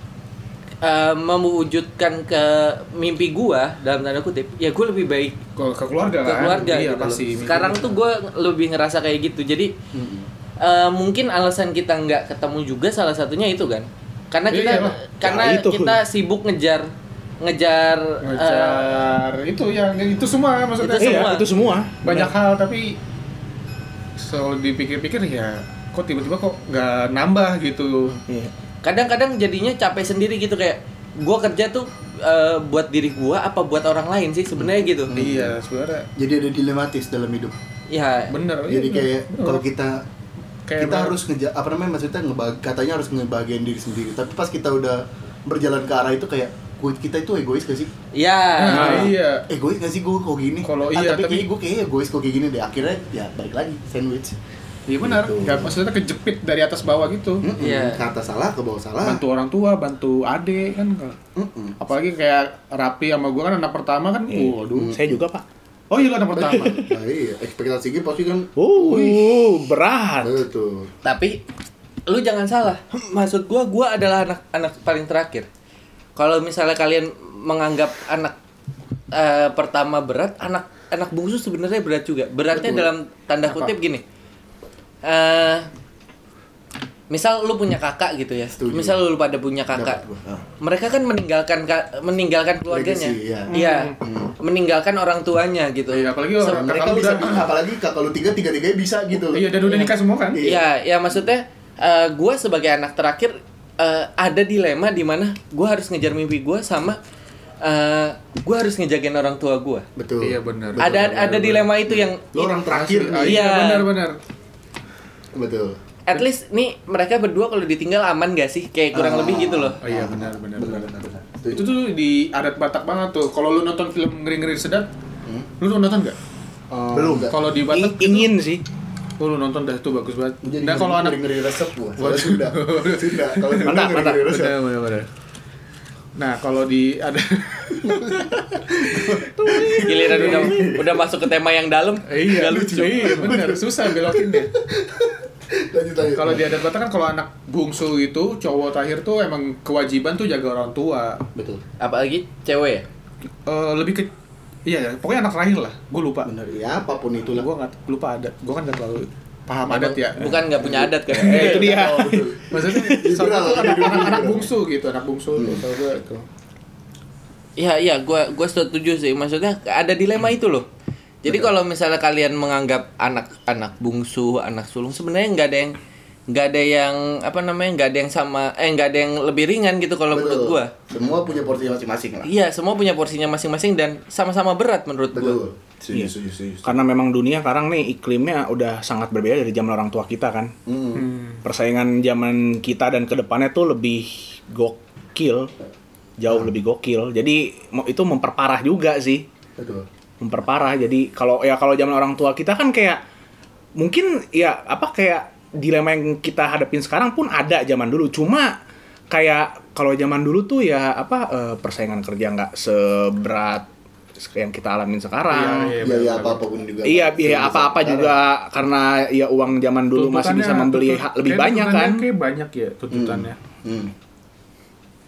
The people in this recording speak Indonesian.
eh, mewujudkan ke mimpi gue dalam tanda kutip, ya gue lebih baik Ke, ke keluarga ke kan? keluarga iya, gitu pasti. loh. Sekarang tuh gue lebih ngerasa kayak gitu. Jadi eh, mungkin alasan kita nggak ketemu juga salah satunya itu kan. Karena Iya, kita iyalah. karena Ya, itu. kita sibuk ngejar ngejar, eh, ngejar itu ya itu semua maksudnya Itu Iya, semua. itu semua. banyak hal tapi soal dipikir-pikir ya kok tiba-tiba kok nggak nambah gitu. Hmm. Iya. kadang-kadang jadinya capek sendiri gitu kayak gue kerja tuh eh, buat diri gue apa buat orang lain sih sebenarnya gitu. Iya, sebenarnya Jadi ada dilematis dalam hidup. Ya bener. iya, Jadi bener, kayak bener. kalau kita Kayak kita bener. harus ngeja apa namanya maksudnya ngebag katanya harus ngebagian diri sendiri. Tapi pas kita udah berjalan ke arah itu kayak "Gua- kita itu egois gak sih? ya Nah, iya. Egois gak sih gue kok gini? Ah, Kalau iya, tapi, tapi- kayaknya gue kayak egois kok kayak gini deh. Akhirnya ya balik lagi sandwich. Iya benar. Gitu. Hmm. Nggak maksudnya kejepit dari atas bawah gitu. Mm-mm. Iya. Ke atas salah, ke bawah salah. Bantu orang tua, bantu adik kan. Mm-mm. Apalagi kayak Rapi sama gua kan anak pertama kan. Iya. Waduh. Saya juga, Pak. Oh iya lu anak pertama. Nah, iya, ekspektasi gue pasti kan Uh, Nah. berat. Betul. Tapi lu jangan salah. Maksud gua gua adalah anak anak paling terakhir. Kalau misalnya kalian menganggap anak eh, pertama berat, anak anak bungsu sebenarnya berat juga. Beratnya dalam tanda kutip gini. Eh misal lu punya kakak gitu ya. Setuju. Misal lu pada punya kakak. Dapat gua. Ah. Mereka kan meninggalkan ka- meninggalkan keluarganya. Legacy, ya. Iya. Meninggalkan orang tuanya gitu. Iya, apalagi orang mereka kakak lu bisa, udah. ah, apalagi kakak lu tiga, tiga-tiganya bisa gitu loh. Iya, dan udah nikah semua kan? Iya, ya maksudnya gue sebagai anak terakhir eh, ada dilema di mana gue harus ngejar mimpi gue sama gue harus ngejagain orang tua gue. Betul. Iya, benar. Betul. Ada ada dilema itu yang Lu orang terakhir. Ah, Iya. benar benar. Betul. at least nih mereka berdua kalau ditinggal aman gak sih? Kayak kurang Ah. lebih gitu loh. Oh, iya benar benar benar. benar. Itu tuh di adat Batak banget tuh. Kalau lu nonton film ngeri-ngeri sedap, lu lu nonton nggak? Belum. Kalau di Batak I- ingin sih. Oh, lu nonton dah itu bagus banget. Jadi Nah, kalau anak ngeri resep gua. Soalnya Sunda. Sunda. Kalau Sunda Mantap, ngeri-ngeri mantap. resep. Benar, benar, benar. Nah, kalau di ada Giliran udah udah masuk ke tema yang dalam. iya gak lucu. Iya, benar. Susah belokin deh. Lanjut lanjut. Kalau di adat Batak kan kalau anak bungsu itu cowok terakhir tuh emang kewajiban tuh jaga orang tua. betul. Apalagi cewek. ya? Eh, lebih ke iya ya, pokoknya anak terakhir lah. Gue lupa. Benar. Ya apapun itulah. Gue nggak lupa adat. Gue kan nggak terlalu paham adat ya. Bukan nggak punya adat kan? Eh, itu dia. Oh, betul. Maksudnya Liberal, soalnya tuh anak, liberal. anak, anak bungsu gitu, anak bungsu tuh kalau gue itu. Iya iya, gua gua setuju sih. Maksudnya ada dilema itu loh. Jadi kalau misalnya kalian menganggap anak-anak bungsu, anak sulung sebenarnya nggak ada yang nggak ada yang apa namanya nggak ada yang sama eh nggak ada yang lebih ringan gitu kalau menurut Betul. gua. Semua punya porsi masing-masing lah. Iya, semua punya porsinya masing-masing dan sama-sama berat menurut Iya. gua. Betul. Serius, serius, serius. Karena memang dunia sekarang nih iklimnya udah sangat berbeda dari zaman orang tua kita kan. Hmm. Persaingan zaman kita dan kedepannya tuh lebih gokil, jauh lebih gokil. Jadi mo- itu memperparah juga sih, Betul. memperparah. Jadi kalau ya kalau zaman orang tua kita kan kayak mungkin ya apa kayak dilema yang kita hadapin sekarang pun ada zaman dulu. Cuma kayak kalau zaman dulu tuh ya apa eh, persaingan kerja nggak seberat yang kita alamin sekarang. Ya Iya, ya benar. apa-apapun juga. Iya, iya Serius, apa-apa sekarang. juga karena ya uang zaman dulu masih Tuntutannya- bisa membeli tuntut- ha- lebih kayaknya banyak kan. tuntutannya Kayak banyak ya tuntutannya. Hmm.